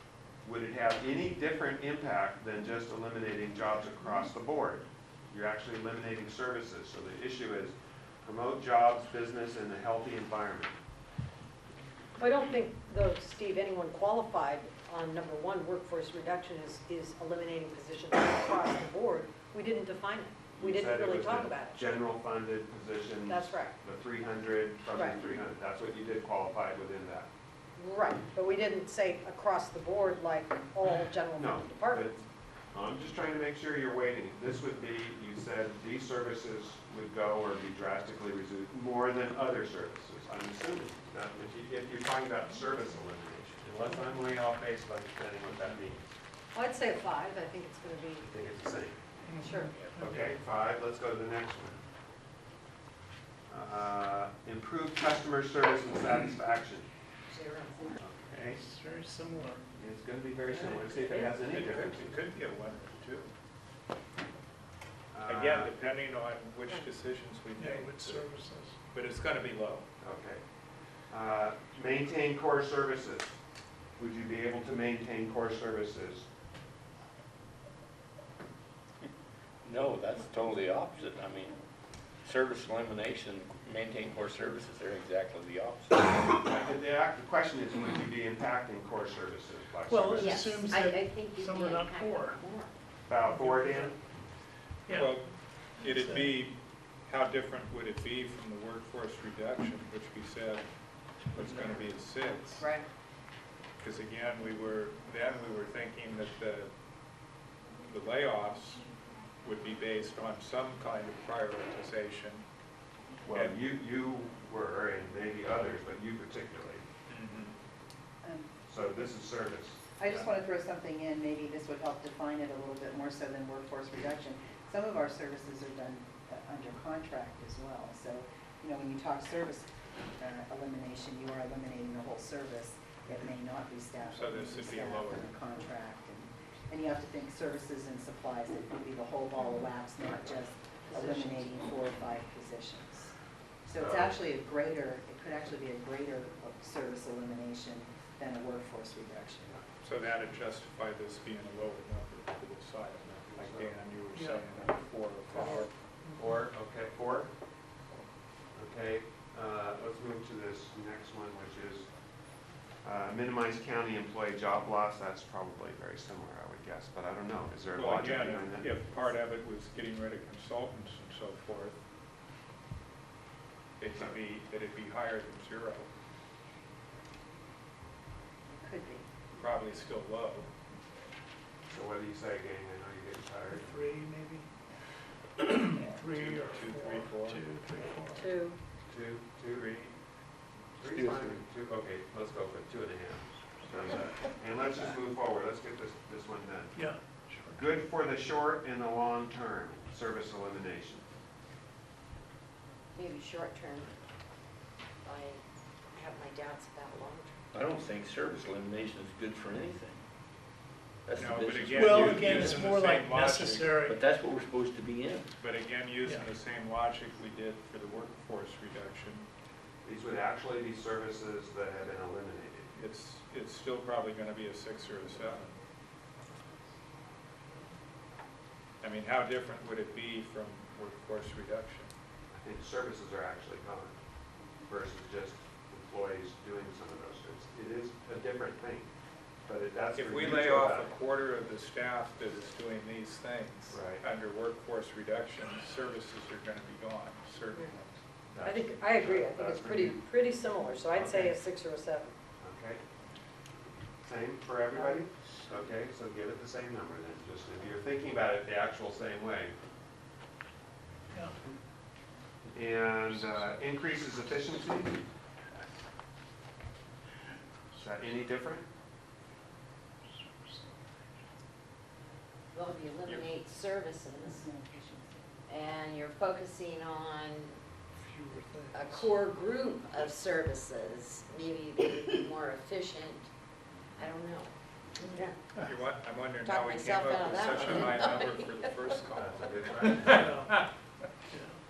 Would it have any different impact than just eliminating jobs across the board? You're actually eliminating services, so the issue is promote jobs, business, and a healthy environment. I don't think, though, Steve, anyone qualified on number one, workforce reduction is, is eliminating positions across the board. We didn't define it. We You said didn't really was talk the Mm. about it. General funded positions. That's right. The three hundred from the Right. three hundred, that's what you did qualify within that. Right, but we didn't say across the board like all general No, fund but, departments. I'm just trying to make sure you're waiting. This would be, you said these services would go or be drastically reduced more than other services, I'm assuming. Now, if you, if you're talking about service elimination, unless I'm way off base of understanding what that means, Well, I'd say a five, I think it's gonna I be, think it's the same. sure. Okay, five, let's go to the next one. Uh, Improve customer service and satisfaction. Zero. Okay, It's very similar. it's gonna be very similar, Let's see if it has any It could- differences. It could be a one or two. Uh, Again, depending on which decisions we Yeah, make, with services. but it's gonna be low. Okay. Uh, Maintain core services. Would you be able to maintain core services? No, that's totally opposite. I mean, service elimination, maintain core services, they're exactly the opposite. The- The act- the question is, would you be impacting core services by Well, services? It Yes, assumes I- that I think you some are can not have poor. more. About four, Dan? Yeah, Well, it'd be, how different would it be from the workforce reduction, which we said was gonna be a six? Right, Because again, we were, then we were thinking that the, the layoffs would be based on some kind of prioritization. Well, you, you were, and maybe others, but you particularly. Mm-hmm. Um, So this is service. I just want to throw something in, maybe this would help define it a little bit more so than workforce reduction. Some of our services are done uh, under contract as well, so, you know, when you talk service uh, elimination, you are eliminating the whole service. It may not be staff, So it may this be would be staff lower. and a contract. and- And you have to think services and supplies, it could be the whole ball of wax, not just eliminating four or five positions. So it's Oh. actually a greater, it could actually be a greater uh, service elimination than a workforce reduction. So that'd justify this being a lower number to the side of that, like Dan, you were Yeah. saying, like four or five. Four, okay, four? Okay, uh, let's move to this next one, which is uh, minimize county employee job loss. That's probably very similar, I would guess, but I don't know. Is there a Well, logic again, behind that? if if part of it was getting rid of consultants and so forth, it could be, that it'd be higher than zero, Could be. probably still low. So what do you say, gang? I know you're getting tired. three maybe? Three Two, or two, three, four, four. two, three, four. two, Two, two, Three, three's Still fine. Two, okay, let's go for two and a half. Sounds good. And let's just move forward. Let's get this, this one done. Yeah, sure. Good for the short and the long term, service elimination. Maybe short-term, I have my doubts about long-term. I don't think service elimination is good for anything. That's the No, but business. again, we're Well, you- in. again, it's using the more like same logic, But necessary. that's what we're supposed to be in. but again, using Yeah. the same logic we did for the workforce reduction, These would actually be services that have been eliminated. it's, it's still probably gonna be a six or a seven. I mean, how different would it be from workforce reduction? I think services are actually gone versus just employees doing some of those things. It is a different thing, but it- that's. If for we you lay to off evaluate. a quarter of the staff that is doing these things Right. under workforce reduction, services are gonna be gone, certainly. I think, I agree, I think That's it's for pretty, you. pretty similar, so I'd say a Okay. six or a seven. Okay. Same for everybody? Okay, so give it the same number then, just if you're thinking about it the actual same way. Yeah. And uh, increases efficiency? Is that any different? Well, if you eliminate services and you're focusing on Fewer things. a core group of services, maybe they would be more efficient. I don't know. Yeah. You want, I'm wondering Talk how we came myself out up of with that such a one. high number for the first call. That's a good question. Yeah. Yeah.